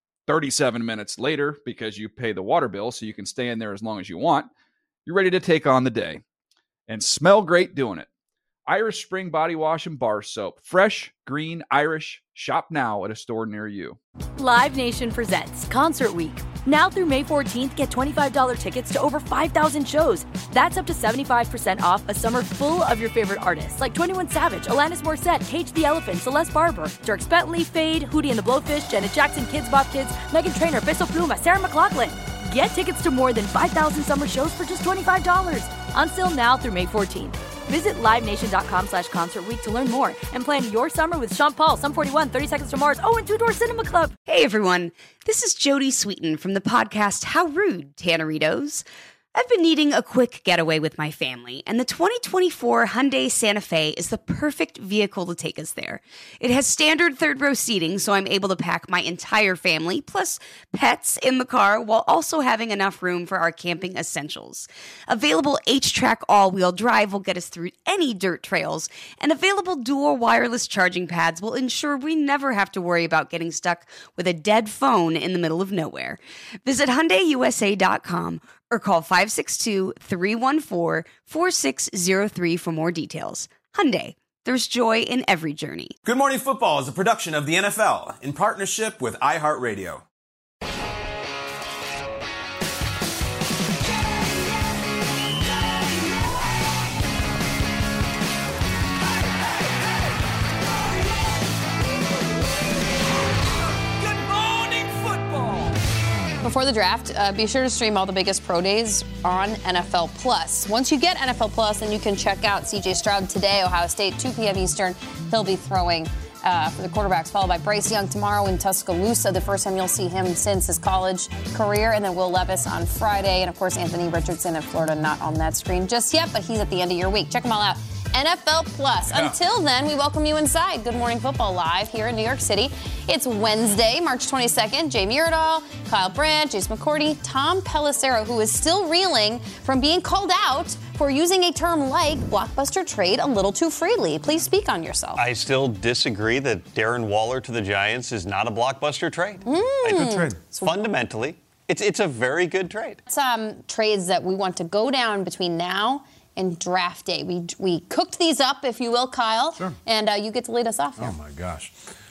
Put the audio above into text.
37 minutes later, because you pay the water bill so you can stay in there as long as you want, you're ready to take on the day and smell great doing it. Irish Spring Body Wash and Bar Soap. Fresh, green, Irish. Shop now at a store near you. Live Nation presents Concert Week. Now through May 14th, get $25 tickets to over 5,000 shows. That's up to 75% off a summer full of your favorite artists like 21 Savage, Alanis Morissette, Cage the Elephant, Celeste Barber, Dierks Bentley, Feid, Hootie and the Blowfish, Janet Jackson, Kidz Bop Kids, Meghan Trainor, Peso Pluma, Sarah McLachlan. Get tickets to more than 5,000 summer shows for just $25. Until now through May 14th. Visit LiveNation.com slash Concert to learn more and plan your summer with Sean Paul, Sum 41, 30 Seconds to Mars, oh, and Two Door Cinema Club. Hey, everyone. This is Jodie Sweetin from the podcast How Rude, Tanneritos. I've been needing a quick getaway with my family, and the 2024 Hyundai Santa Fe is the perfect vehicle to take us there. It has standard third row seating, so I'm able to pack my entire family, plus pets, in the car while also having enough room for our camping essentials. Available HTRAC all wheel drive will get us through any dirt trails, and available dual wireless charging pads will ensure we never have to worry about getting stuck with a dead phone in the middle of nowhere. Visit HyundaiUSA.com or call 562-314-4603 for more details. Hyundai, there's joy in every journey. Good Morning Football is a production of the NFL in partnership with iHeartRadio. Before the draft, uh, be sure to stream all the biggest pro days on NFL Plus. Once you get NFL Plus, then you can check out CJ Stroud today, Ohio State, 2 p.m. Eastern. He'll be throwing uh, for the quarterbacks, followed by Bryce Young tomorrow in Tuscaloosa, the first time you'll see him since his college career, and then Will Levis on Friday, and of course Anthony Richardson in Florida, not on that screen just yet, but he's at the end of your week. Check them all out. NFL Plus. Yeah. Until then, we welcome you inside. Good Morning Football live here in New York City. It's Wednesday, March 22nd. Jamie Erdahl, Kyle Brandt, Jason McCourty, Tom Pelissero, who is still reeling from being called out for using a term like blockbuster trade a little too freely. Please speak on yourself. I still disagree that Darren Waller to the Giants is not a blockbuster trade. Mm. Good trade. Fundamentally, it's it's a very good trade. Some trades that we want to go down between now and draft day. We we cooked these up, if you will, Kyle, Sure. and uh, you get to lead us off here. Oh my gosh.